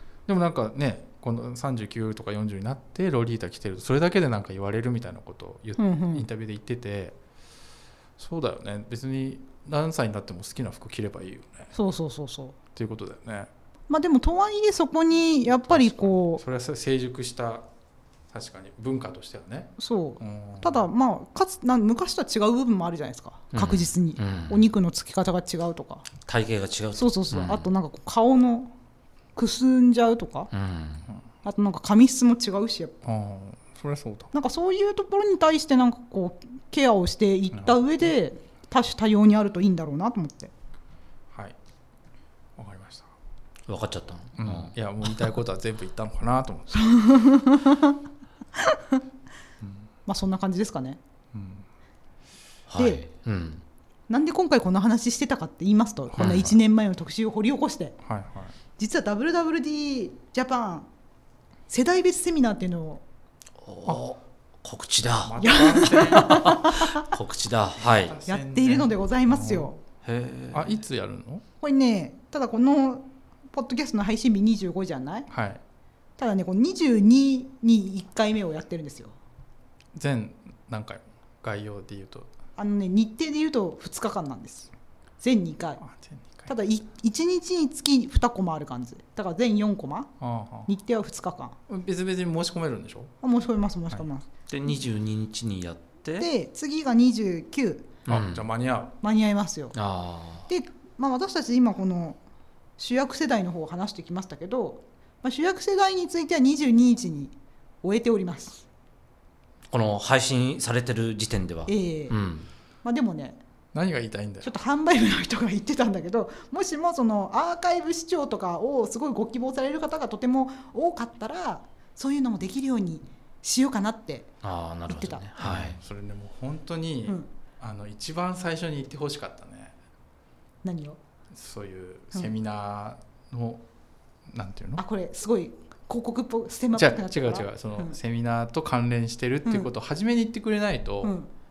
でもなんかねここの39とか40になってロリータ着てるとそれだけでなんか言われるみたいなことを言っうんうんインタビューで言っててそうだよね別に何歳になっても好きな服着ればいいよねそうそうそうそうっていうことだよねまあでもとはいえそこにやっぱりこそれは成熟した確かに文化としてはね、うそううんただまあかつなん昔とは違う部分もあるじゃないですかうん確実に、うんお肉のつき方が違うとか体型が違うとそうそうそう、うんあとなんかこう顔のくすんじゃうとかうんあとなんか髪質も違うしやっぱうんそれはそうだなんかそういうところに対してなんかこうケアをしていった上で多種多様にあるといいんだろうなと思ってはいわかりました、分かっちゃったの、うんうんいやもう言いたいことは全部言ったのかなと思って、まあそんな感じですかねうんはいでうんなんで今回この話してたかって言いますと、いこんな1年前の特集を掘り起こしてはいはい実は WWD ジャパン世代別セミナーっていうのをおー告知だまた告知だはいへやっているのでございますよ。え あいつやるのこれねただこのポッドキャストの配信日25じゃないはいただねこの22に1回目をやってるんですよ全何回も概要で言うとあのね日程で言うと2日間なんです全2回あ全2回ただ1日につき2コマある感じだから全4コマああ日程は2日間別々に申し込めるんでしょあ申し込みます申し込みます、で22日にやってで次が29あ、うんじゃあ間に合間に合いますよあで、まあ、私たち今この主役世代の方を話してきましたけど、まあ、主役世代については22日に終えておりますーこの配信されてる時点では、ええうんまあ、でもねう何が言いたいんだちょよっと販売部の人が言ってたんだけどもしもそのアーカイブ視聴とかをすごいご希望される方がとても多かったらそういうのもできるようにしようかなって、ああなるほど言っねてはいそれねもう本当に、うん、あの一番最初に言ってほしかったね何をそういうセミナーの、なんていうあのこれすごい広告っぽステマっじぽゃくなっ違たうから違うその、うんセミナーと関連してるっていうことを初めに言ってくれないと、うん、